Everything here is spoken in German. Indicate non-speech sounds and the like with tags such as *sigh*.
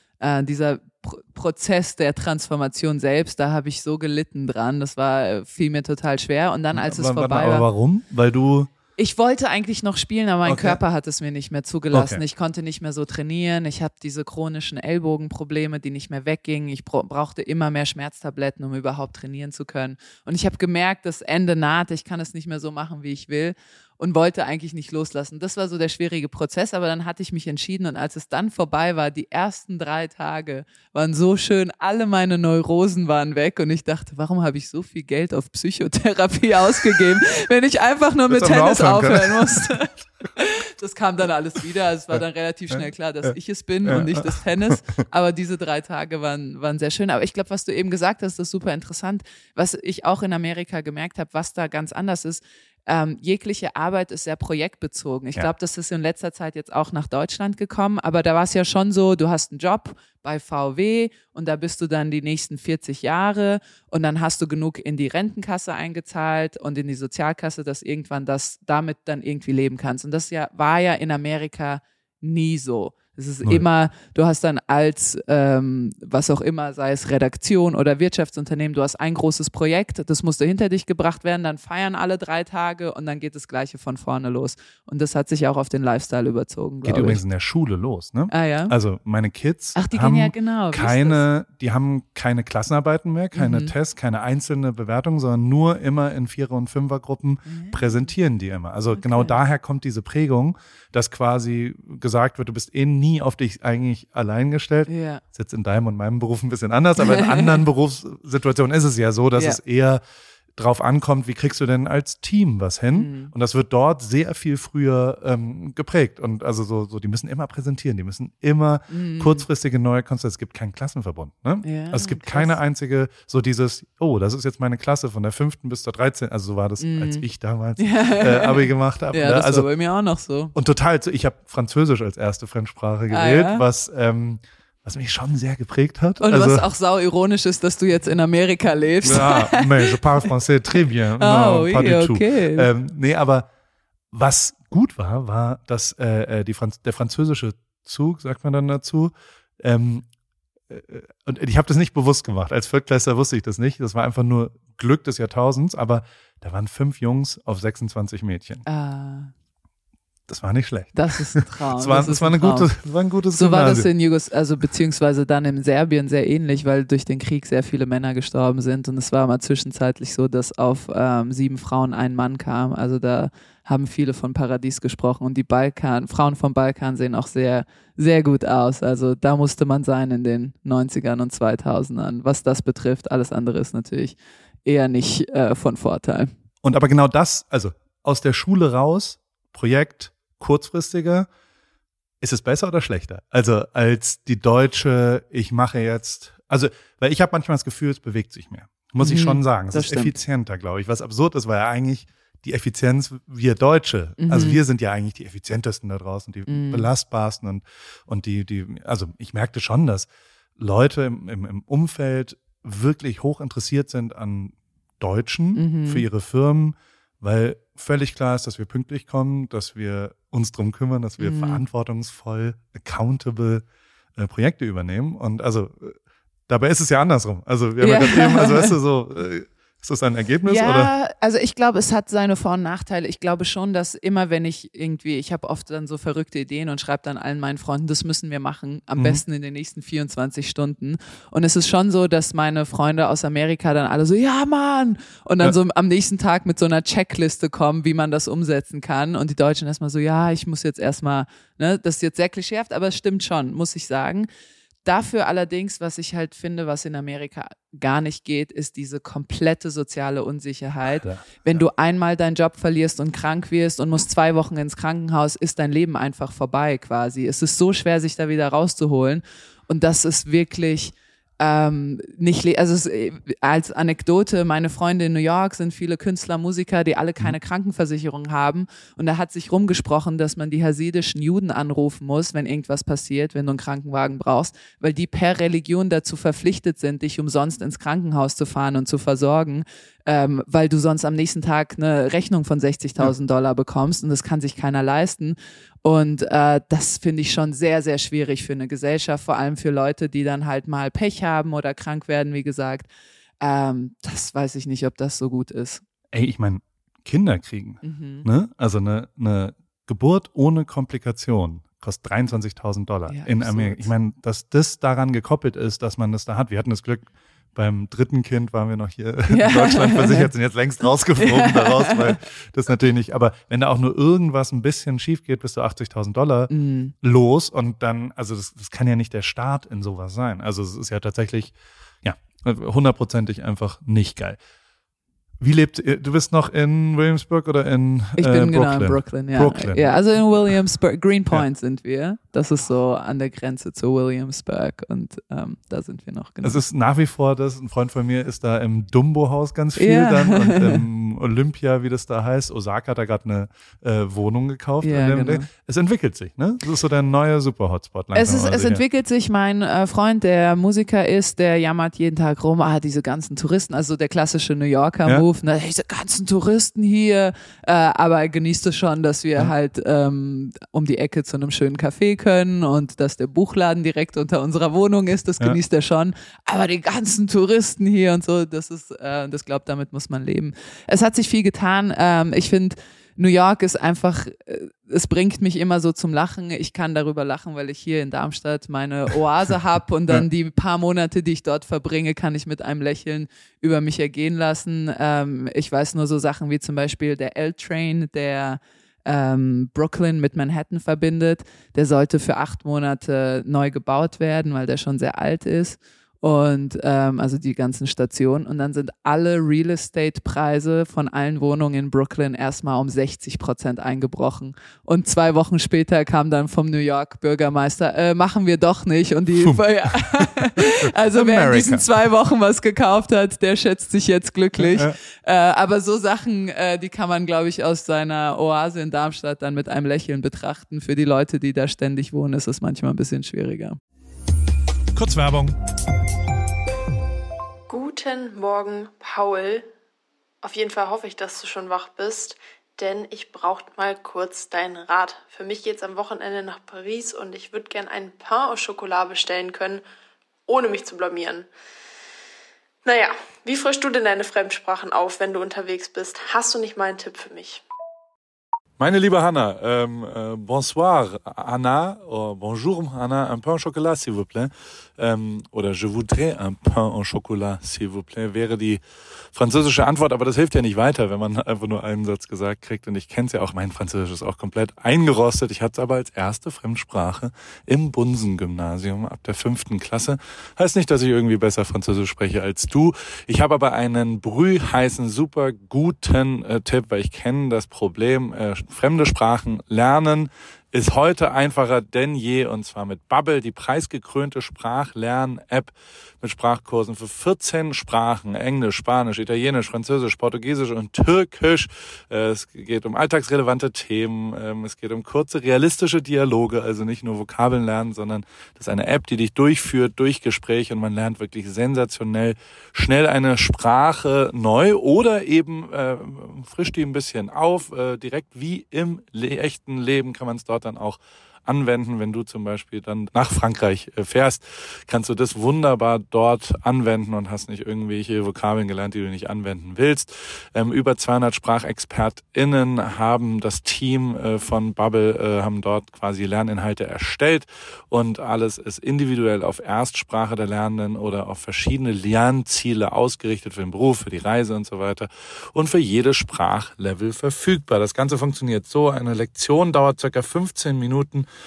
Äh, dieser Pro Prozess der Transformation selbst, da habe ich so gelitten dran. Das war, äh, fiel mir total schwer. Und dann, als es vorbei war. Aber warum? Weil du ich wollte eigentlich noch spielen, aber mein okay. Körper hat es mir nicht mehr zugelassen. Okay. Ich konnte nicht mehr so trainieren. Ich habe diese chronischen Ellbogenprobleme, die nicht mehr weggingen. Ich brauchte immer mehr Schmerztabletten, um überhaupt trainieren zu können. Und ich habe gemerkt, das Ende naht. Ich kann es nicht mehr so machen, wie ich will und wollte eigentlich nicht loslassen. Das war so der schwierige Prozess, aber dann hatte ich mich entschieden und als es dann vorbei war, die ersten drei Tage waren so schön, alle meine Neurosen waren weg und ich dachte, warum habe ich so viel Geld auf Psychotherapie *laughs* ausgegeben, wenn ich einfach nur mit Tennis aufhören musste. *laughs* Das kam dann alles wieder. Es war dann relativ schnell klar, dass ich es bin und nicht das Tennis. Aber diese drei Tage waren, waren sehr schön. Aber ich glaube, was du eben gesagt hast, ist super interessant. Was ich auch in Amerika gemerkt habe, was da ganz anders ist, ähm, jegliche Arbeit ist sehr projektbezogen. Ich ja. glaube, das ist in letzter Zeit jetzt auch nach Deutschland gekommen, aber da war es ja schon so, du hast einen Job bei VW und da bist du dann die nächsten 40 Jahre und dann hast du genug in die Rentenkasse eingezahlt und in die Sozialkasse, dass irgendwann das damit dann irgendwie leben kannst. Und das ja, war ja in Amerika nie so. Es ist Null. immer, du hast dann als, ähm, was auch immer, sei es Redaktion oder Wirtschaftsunternehmen, du hast ein großes Projekt, das musste hinter dich gebracht werden, dann feiern alle drei Tage und dann geht das Gleiche von vorne los. Und das hat sich auch auf den Lifestyle überzogen. Geht übrigens in der Schule los, ne? Ah ja. Also meine Kids Ach, die haben ja genau. keine, die haben keine Klassenarbeiten mehr, keine mhm. Tests, keine einzelne Bewertung, sondern nur immer in Vierer- und Fünfergruppen mhm. präsentieren die immer. Also okay. genau daher kommt diese Prägung, dass quasi gesagt wird, du bist eh nie nie auf dich eigentlich allein gestellt. Ja. Ist jetzt in deinem und meinem Beruf ein bisschen anders, aber in *laughs* anderen Berufssituationen ist es ja so, dass Ja. es eher drauf ankommt, wie kriegst du denn als Team was hin? Mhm. Und das wird dort sehr viel früher ähm, geprägt. Und also so, so, die müssen immer präsentieren, die müssen immer kurzfristige neue Konzepte. Es gibt keinen Klassenverbund. Ne? Mhm. Ja, also es gibt krass. keine einzige, so dieses, oh, das ist jetzt meine Klasse von der fünften bis zur 13. Also so war das, als ich damals *laughs* äh, Abi gemacht habe. Mhm. Ja, ne? das also war bei mir auch noch so. und total, ich habe Französisch als erste Fremdsprache Ah, gewählt, ja? was, ähm, was mich schon sehr geprägt hat. Und also, was auch sau ironisch ist, dass du jetzt in Amerika lebst. ja, mais je parle français très bien. Oh, *laughs* non, oui, pas okay. Ähm, nee, aber was gut war, war, dass äh, äh, die Franz der französische Zug, sagt man dann dazu, ähm, äh, und ich habe das nicht bewusst gemacht. Als Viertklässler wusste ich das nicht. Das war einfach nur Glück des Jahrtausends, aber da waren fünf Jungs auf 26 Mädchen. Ah, Das war nicht schlecht. das ist ein *laughs* Traum. Das war, das das war, ein Traum. gute, war ein gutes So war das Gymnasium. in Jugos, also beziehungsweise dann in Serbien sehr ähnlich, weil durch den Krieg sehr viele Männer gestorben sind und es war mal zwischenzeitlich so, dass auf ähm, sieben Frauen ein Mann kam. Also da haben viele von Paradies gesprochen und die Balkan, Frauen vom Balkan sehen auch sehr, sehr gut aus. Also da musste man sein in den 90ern und 2000ern. Was das betrifft, alles andere ist natürlich eher nicht äh, von Vorteil. Und aber genau das, also aus der Schule raus, Projekt kurzfristiger, ist es besser oder schlechter? Also als die deutsche, ich mache jetzt, also, weil ich habe manchmal das Gefühl, es bewegt sich mehr. Muss ich Mhm, schon sagen. Es ist stimmt. effizienter, glaube ich. Was absurd ist, weil ja eigentlich die Effizienz, wir Deutsche, Mhm. also wir sind ja eigentlich die effizientesten da draußen, die Mhm. belastbarsten und, und die, die, also ich merkte schon, dass Leute im, im, im Umfeld wirklich hoch interessiert sind an Deutschen Mhm. für ihre Firmen, weil völlig klar ist, dass wir pünktlich kommen, dass wir uns drum kümmern, dass wir Mhm. verantwortungsvoll, accountable äh, Projekte übernehmen. Und also äh, dabei ist es ja andersrum. Also wir haben ja, gerade eben, also weißt du so, *laughs* äh, ist das ein Ergebnis ja, oder? also ich glaube, es hat seine Vor- und Nachteile. Ich glaube schon, dass immer, wenn ich irgendwie, ich habe oft dann so verrückte Ideen und schreibe dann allen meinen Freunden, das müssen wir machen, am Mhm. besten in den nächsten 24 Stunden. Und es ist schon so, dass meine Freunde aus Amerika dann alle so, ja Mann, und dann Ja. so am nächsten Tag mit so einer Checkliste kommen, wie man das umsetzen kann. Und die Deutschen erstmal so, ja, ich muss jetzt erstmal, ne, das ist jetzt sehr klischeehaft, aber es stimmt schon, muss ich sagen. Dafür allerdings, was ich halt finde, was in Amerika gar nicht geht, ist diese komplette soziale Unsicherheit. Ja. Wenn du einmal deinen Job verlierst und krank wirst und musst zwei Wochen ins Krankenhaus, ist dein Leben einfach vorbei quasi. Es ist so schwer, sich da wieder rauszuholen. Und das ist wirklich ähm, nicht, also als Anekdote, meine Freunde in New York sind viele Künstler, Musiker, die alle keine Krankenversicherung haben. Und da hat sich rumgesprochen, dass man die hasidischen Juden anrufen muss, wenn irgendwas passiert, wenn du einen Krankenwagen brauchst, weil die per Religion dazu verpflichtet sind, dich umsonst ins Krankenhaus zu fahren und zu versorgen, ähm, weil du sonst am nächsten Tag eine Rechnung von 60.000 Dollar bekommst und das kann sich keiner leisten. Und äh, das finde ich schon sehr, sehr schwierig für eine Gesellschaft, vor allem für Leute, die dann halt mal Pech haben oder krank werden, wie gesagt. Ähm, das weiß ich nicht, ob das so gut ist. Ey, ich meine, Kinder kriegen, Mhm. ne? Also eine, eine Geburt ohne Komplikation kostet 23.000 Dollar Ja, in absurd. Amerika. Ich meine, dass das daran gekoppelt ist, dass man das da hat. Wir hatten das Glück, beim dritten Kind waren wir noch hier Ja. *laughs* in Deutschland versichert, sind jetzt längst rausgeflogen *laughs* daraus, weil das natürlich nicht. Aber wenn da auch nur irgendwas ein bisschen schief geht, bist du 80.000 Dollar Mhm. los und dann, also das, das kann ja nicht der Start in sowas sein. Also es ist ja tatsächlich, ja, hundertprozentig einfach nicht geil. Wie lebt? Du bist noch in Williamsburg oder in Ich äh, bin Brooklyn? genau in Brooklyn, ja. Brooklyn. Ja, also in Williamsburg, Greenpoint sind wir. Das ist so an der Grenze zu Williamsburg und ähm, da sind wir noch genau. Es ist nach wie vor, das ein Freund von mir ist da im Dumbo-Haus ganz viel Ja. dann und im *laughs* Olympia, wie das da heißt. Osaka hat da gerade eine äh, Wohnung gekauft. Ja, dem genau. Es entwickelt sich, ne? Das ist so der neue Super-Hotspot. Es, ist, es entwickelt sich, mein äh, Freund, der Musiker ist, der jammert jeden Tag rum, ah, diese ganzen Touristen, also der klassische New Yorker-Move, ne, diese ganzen Touristen hier, äh, aber er genießt es schon, dass wir Ja. halt ähm, um die Ecke zu einem schönen Café können und dass der Buchladen direkt unter unserer Wohnung ist, das Ja. genießt er schon, aber die ganzen Touristen hier und so, das ist, äh, das glaubt, damit muss man leben. Es hat sich viel getan, ähm, ich finde, New York ist einfach, äh, es bringt mich immer so zum Lachen. Ich kann darüber lachen, weil ich hier in Darmstadt meine Oase *laughs* habe und dann die paar Monate, die ich dort verbringe, kann ich mit einem Lächeln über mich ergehen lassen. Ähm, ich weiß nur so Sachen wie zum Beispiel der L-Train, der ähm, Brooklyn mit Manhattan verbindet. Der sollte für acht Monate neu gebaut werden, weil der schon sehr alt ist und ähm, also die ganzen Stationen. Und dann sind alle Real Estate-Preise von allen Wohnungen in Brooklyn erstmal um 60 Prozent eingebrochen. Und zwei Wochen später kam dann vom New York Bürgermeister, äh, machen wir doch nicht. Und die, ja. *laughs* also wer in diesen zwei Wochen was gekauft hat, der schätzt sich jetzt glücklich. äh, aber so Sachen, äh, die kann man, glaube ich, aus seiner Oase in Darmstadt dann mit einem Lächeln betrachten. Für die Leute, die da ständig wohnen, ist es manchmal ein bisschen schwieriger. Kurz Werbung. Guten Morgen, Paul. Auf jeden Fall hoffe ich, dass du schon wach bist, denn ich brauche mal kurz deinen Rat. Für mich geht es am Wochenende nach Paris und ich würde gern einen Pain au Chocolat bestellen können, ohne mich zu blamieren. Naja, wie frischst du denn deine Fremdsprachen auf, wenn du unterwegs bist? Hast du nicht mal einen Tipp für mich? Meine liebe Hanna, ähm, äh, bonsoir Anna, oh, bonjour Anna, un pain au chocolat s'il vous plaît. Ähm, oder je voudrais un pain au chocolat s'il vous plaît wäre die französische Antwort, aber das hilft ja nicht weiter, wenn man *laughs* einfach nur einen Satz gesagt kriegt. Und ich kenne es ja auch, mein Französisch ist auch komplett eingerostet. Ich hatte es aber als erste Fremdsprache im Bunsen-Gymnasium ab der fünften Klasse. Heißt nicht, dass ich irgendwie besser Französisch spreche als du. Ich habe aber einen brühheißen, super guten äh, Tipp, weil ich kenne das Problem, äh, fremde Sprachen lernen ist heute einfacher denn je und zwar mit Bubble, die preisgekrönte Sprachlern-App mit Sprachkursen für 14 Sprachen, Englisch, Spanisch, Italienisch, Französisch, Portugiesisch und Türkisch. Äh, es geht um alltagsrelevante Themen, ähm, es geht um kurze, realistische Dialoge, also nicht nur Vokabeln lernen, sondern das ist eine App, die dich durchführt durch Gespräche und man lernt wirklich sensationell schnell eine Sprache neu oder eben äh, frischt die ein bisschen auf, äh, direkt wie im echten Leben kann man es dort dann auch anwenden. Wenn du zum Beispiel dann nach Frankreich äh, fährst, kannst du das wunderbar dort anwenden und hast nicht irgendwelche Vokabeln gelernt, die du nicht anwenden willst. Ähm, über 200 SprachexpertInnen haben das Team äh, von Bubble, äh, haben dort quasi Lerninhalte erstellt und alles ist individuell auf Erstsprache der Lernenden oder auf verschiedene Lernziele ausgerichtet für den Beruf, für die Reise und so weiter und für jedes Sprachlevel verfügbar. Das Ganze funktioniert so. Eine Lektion dauert circa 15 Minuten